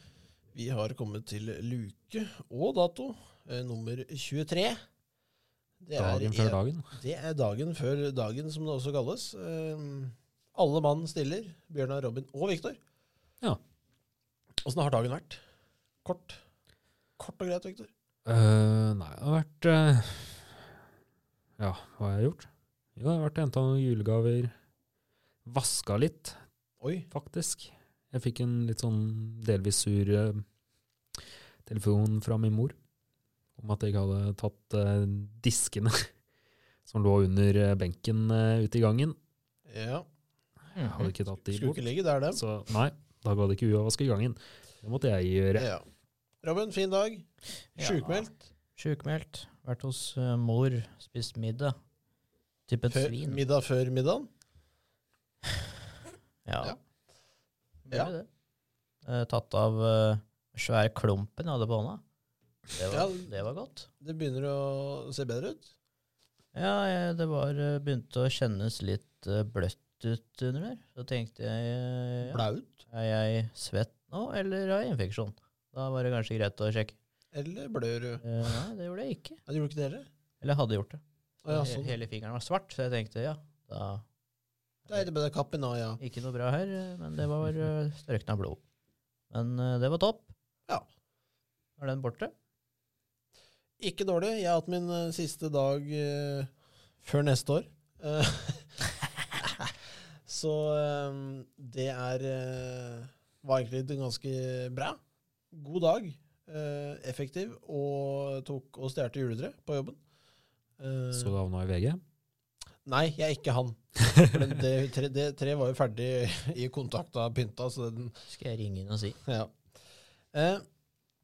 Vi har kommet til luke og dato eh, nummer 23. Det Dagen før dagen. Det er dagen før dagen, som det også kalles. Eh, alle mann stiller. Bjørnar, Robin og Viktor. Ja. Åssen har dagen vært? Kort. Kort og greit, Viktor. Eh, nei, det har vært eh, Ja, hva har jeg gjort? Jo, jeg har vært og henta noen julegaver. Vaska litt, Oi. faktisk. Jeg fikk en litt sånn delvis sur eh, telefon fra min mor om at jeg ikke hadde tatt eh, diskene som lå under eh, benken eh, ute i gangen. Ja. Jeg Mm. hadde ikke tatt de Skulle bort. ikke ligge der, dem. Så nei, da ga det ikke uavask i gangen. Det måtte jeg gjøre. Ja. Robin, fin dag. Sjukmeldt. Sjukmeldt. Vært hos eh, mor, spist middag. Typ et Før- svin. Middag før middagen. Ja. Ja. Ble Ja. det. Eh, tatt av uh, svær klumpen jeg hadde på hånda. Det var, Ja. det var godt. Det begynner å se bedre ut. Ja, jeg, det var, eh, begynte å kjennes litt eh, bløtt ut under der. Så tenkte jeg eh, ja, Blaut Er jeg svett nå, eller har jeg infeksjon? Da var det kanskje greit å sjekke. eller blør du? Eh, nei, det gjorde jeg ikke. Nei, det gjorde ikke dere? Eller hadde gjort det. Å, ja, sånn. Hele fingeren var svart, så jeg tenkte ja, da Nei, det ble kappen nå, ja. Ikke noe bra her, eh, men det var eh, strøkna blod. Men eh, det var topp. Ja. Er den borte? Ikke dårlig. Jeg har hatt min eh, siste dag eh, før neste år. Eh, så eh, det er eh, Var egentlig ganske bra. God dag. eh, effektiv. Og tok og stjal juletre på jobben. Eh, Så det havna i VG. Nei, jeg er ikke han. For den- det treet det, treet var jo ferdig i kontakta pynta, så den Skal jeg ringe inn og si. Ja. Eh,